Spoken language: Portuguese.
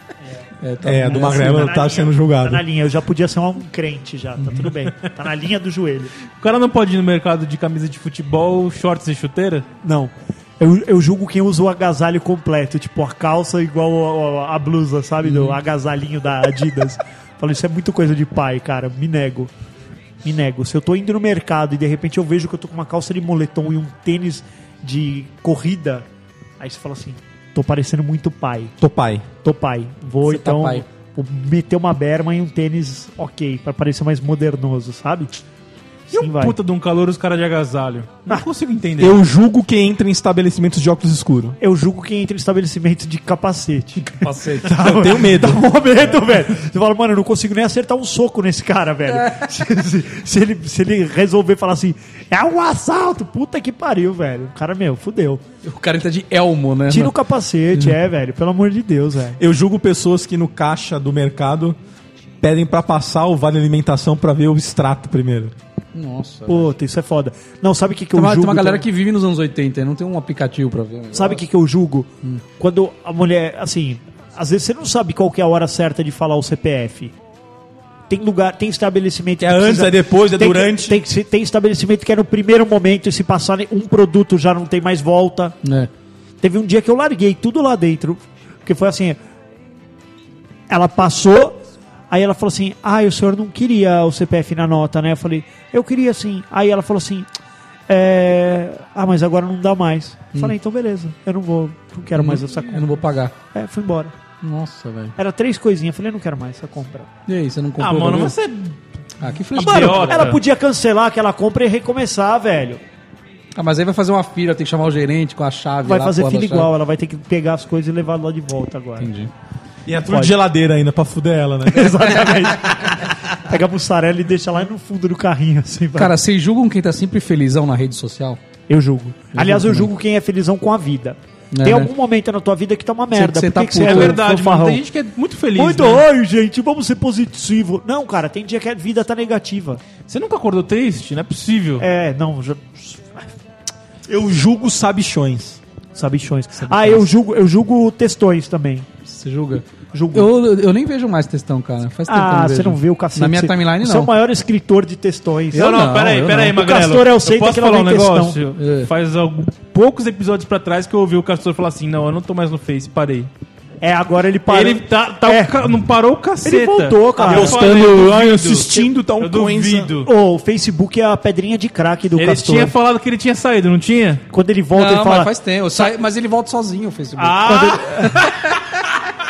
É, tá É, bom. do Magrela na tá linha, sendo Tá julgado. na linha, eu já podia ser um crente já, tá tudo bem. Tá na linha do joelho. O cara não pode ir no mercado de camisa de futebol, shorts e chuteira? Não. Eu, eu julgo quem usa o agasalho completo, tipo a calça igual ao- ao- a, blusa, sabe? Do agasalhinho da Adidas. Falo, isso é muito coisa de pai, cara. Me nego. Me nego. Se eu tô indo no mercado e de repente eu vejo que eu tô com uma calça de moletom e um tênis de corrida, aí você fala assim: tô parecendo muito pai. Tô pai. Tô pai. Vou Você tá então. pai. Vou meter uma berma e um tênis ok, pra parecer mais modernoso, sabe? E um vai. puta de um calor os caras de agasalho. Não consigo entender. Eu julgo quem entra em estabelecimentos de óculos escuros. Eu julgo quem entra em estabelecimento de capacete. Passei. Eu tenho medo. Dá um momento, velho. Você fala, mano, eu não consigo nem acertar um soco nesse cara, velho. É. Se, se- se ele, se ele resolver falar assim, é um assalto, puta que pariu, velho. O cara, meu, fudeu. O cara tá de elmo, né? Tira o capacete, é, velho. Pelo amor de Deus, velho. Eu julgo pessoas que no caixa do mercado pedem pra passar o vale alimentação pra ver o extrato primeiro. Nossa. Puta, isso é foda. Não, sabe o que, que eu Tem uma, julgo? tem uma galera também? que vive nos anos 80 e não tem um aplicativo pra ver. o negócio. Sabe o que, que eu julgo? Quando a mulher, assim, às vezes você não sabe qual que é a hora certa de falar o CPF. Tem lugar, tem estabelecimento. É antes, é depois, é tem que- durante. tem, que se- tem estabelecimento que é no primeiro momento e se passar ne- um produto já não tem mais volta. É. Teve um dia que eu larguei tudo lá dentro, porque foi assim. Ela passou, aí ela falou assim: Ah, o senhor não queria o CPF na nota, né? Eu falei: Eu queria sim. Aí ela falou assim: "É, Ah, mas agora não dá mais. Eu Hum. Falei: Então beleza, eu não vou, não quero mais essa Eu compra. não vou pagar. É, fui embora. Nossa, velho. Era três coisinhas, eu falei: Eu não quero mais essa compra. E aí, você não comprou? Ah, mano, né? você. Ah, que flecha. Mano, Idiota. ela podia cancelar aquela compra e recomeçar, velho. Ah, mas aí vai fazer uma fila, tem que chamar o gerente com a chave Vai lá, fazer porra da filho chave. igual, ela vai ter que pegar as coisas e levar lá de volta agora. Entendi. E é tudo de geladeira ainda pra fuder ela, né? É Exatamente. Pega a mussarela e deixa lá no fundo do carrinho, assim. vai. Cara, vocês julgam quem tá sempre felizão na rede social? eu julgo. Aliás, eu julgo quem é felizão com a vida. É, né? Tem algum momento na tua vida que tá uma merda. que você Por tá que, que você é puto. É Ô, verdade, mano. fanfarrão? Tem gente que é muito feliz. Muito, né? oi, gente, vamos ser positivo. Não, cara, tem dia que a vida tá negativa. Você nunca acordou triste? Não é possível. É, não, já- Eu julgo sabichões. sabichões. Ah, eu julgo, eu julgo textões também. Você julga? Julgo. Eu, eu nem vejo mais textão, cara. Faz tempo que eu Ah, você vejo. não vê o cacete. Na minha Você- timeline, Você é o não. maior escritor de textões. Não, não, não, peraí, eu peraí, não. Magrelo. O Castor é o eu seita posso que falar um lamenta negócio? É. Faz algum- poucos episódios pra trás que eu ouvi o Castor falar assim, não, eu não tô mais no Face, parei. É, agora ele parou. Ele tá, um tá É. o ca- não parou o caceta. Ele voltou, cara. Eu Apostando, falei, eu ah, duvido. assistindo, tá um Eu coisa. duvido. Ô, o Facebook é a pedrinha de craque do Ele Castor. tinha falado que ele tinha saído, não tinha? Quando ele volta, Não, ele fala. Ah. mas faz tempo. Eu saio- mas ele volta sozinho o Facebook.